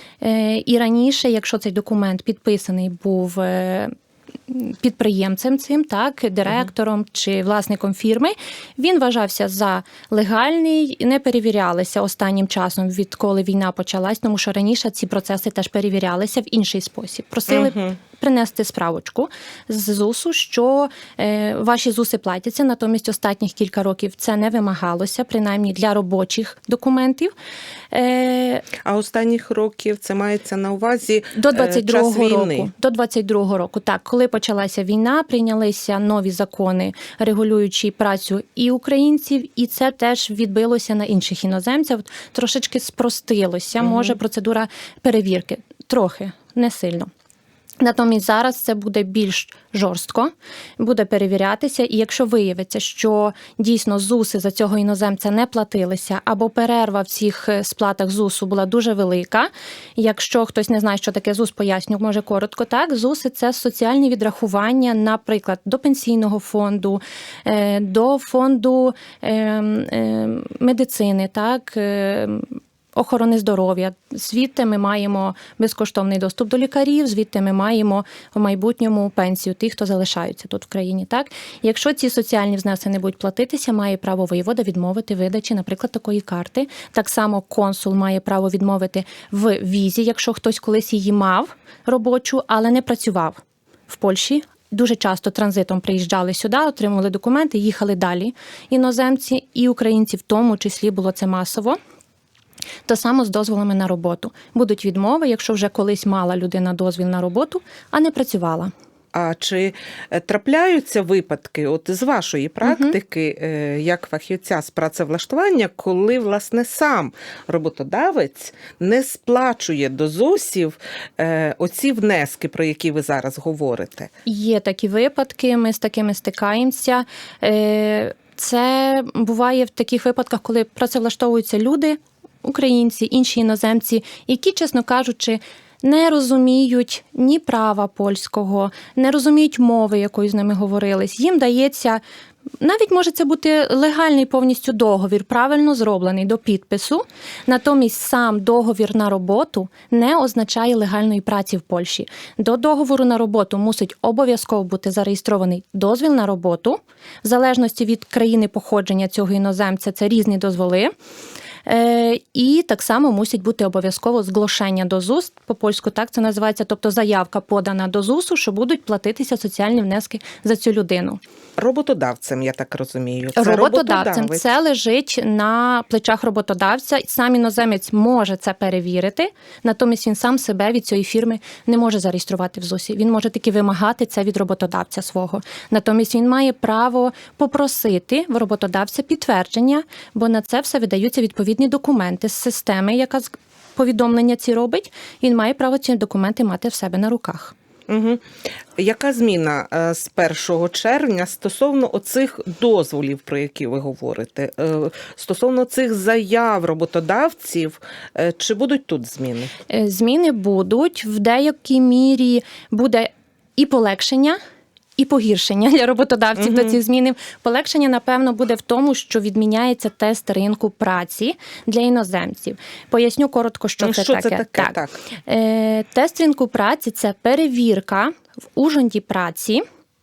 Е, І раніше, якщо цей документ підписаний був е, підприємцем цим, так, директором чи власником фірми, він вважався за легальний, не перевірялися останнім часом, відколи війна почалась, тому що раніше ці процеси теж перевірялися в інший спосіб. Просили Мгм. Принести справочку з ЗУСу, що е, ваші ЗУСи платяться, натомість останніх кілька років це не вимагалося, принаймні для робочих документів. Е, А останніх років це мається на увазі до е, час 22-го війни. року. До 22-го року. Так, коли почалася війна, прийнялися нові закони, регулюючи працю і українців, і це теж відбилося на інших іноземців. Трошечки спростилося. Може процедура перевірки. Трохи, не сильно. Натомість зараз це буде більш жорстко, буде перевірятися, і якщо виявиться, що дійсно ЗУСи за цього іноземця не платилися, або перерва в цих е, сплатах ЗУСу була дуже велика. Якщо хтось не знає, що таке ЗУС, поясню, може коротко так. ЗУСи це соціальні відрахування, наприклад, до пенсійного фонду, е, до фонду е, е, медицини, так. Охорони здоров'я. Звідти ми маємо безкоштовний доступ до лікарів, звідти ми маємо в майбутньому пенсію тих, хто залишаються тут в країні. Так, якщо ці соціальні внески не будуть платитися, має право воєвода відмовити видачі, наприклад, такої карти. Так само консул має право відмовити в візі, якщо хтось колись її мав робочу, але не працював в Польщі. Дуже часто транзитом приїжджали сюди, отримували документи, їхали далі. Іноземці і українці, в тому числі було це масово. То само з дозволами на роботу. Будуть відмови, якщо вже колись мала людина дозвіл на роботу, а не працювала. А чи е, трапляються випадки, от з вашої практики, е, як фахівця з працевлаштування, коли власне сам роботодавець не сплачує до ЗУСів е, оці внески, про які ви зараз говорите? Є такі випадки, ми з такими стикаємося. Це буває в таких випадках, коли працевлаштовуються люди, українці, інші іноземці, які, чесно кажучи, не розуміють ні права польського, не розуміють мови, якою з ними говорились. Їм дається. Навіть може це бути легальний повністю договір, правильно зроблений до підпису. Натомість сам договір на роботу не означає легальної праці в Польщі. До договору на роботу мусить обов'язково бути зареєстрований дозвіл на роботу, в залежності від країни походження цього іноземця, це різні дозволи. Е, і так само мусить бути обов'язково зглошення до ЗУС, по польську так це називається, тобто заявка подана до ЗУСу, що будуть платитися соціальні внески за цю людину. Роботодавцем, я так розумію. Це роботодавцем це лежить на плечах роботодавця. Сам іноземець може це перевірити, натомість він сам себе від цієї фірми не може зареєструвати в ЗУСі. Він може тільки вимагати це від роботодавця свого. Натомість він має право попросити в роботодавця підтвердження, бо на це все видаються відповідні документи з системи, яка повідомлення ці робить. Він має право ці документи мати в себе на руках. Угу. Яка зміна е, з 1 червня стосовно оцих дозволів, про які ви говорите? Е, Стосовно цих заяв роботодавців, е, чи будуть тут зміни? Зміни будуть в деякій мірі буде і полегшення. І погіршення для роботодавців Мгм. до цих змін. Полегшення, напевно, буде в тому, що відміняється тест ринку праці для іноземців. Поясню коротко, що, Ну, це, що таке. це таке? Так. Е, тест ринку праці це перевірка в ужонді праці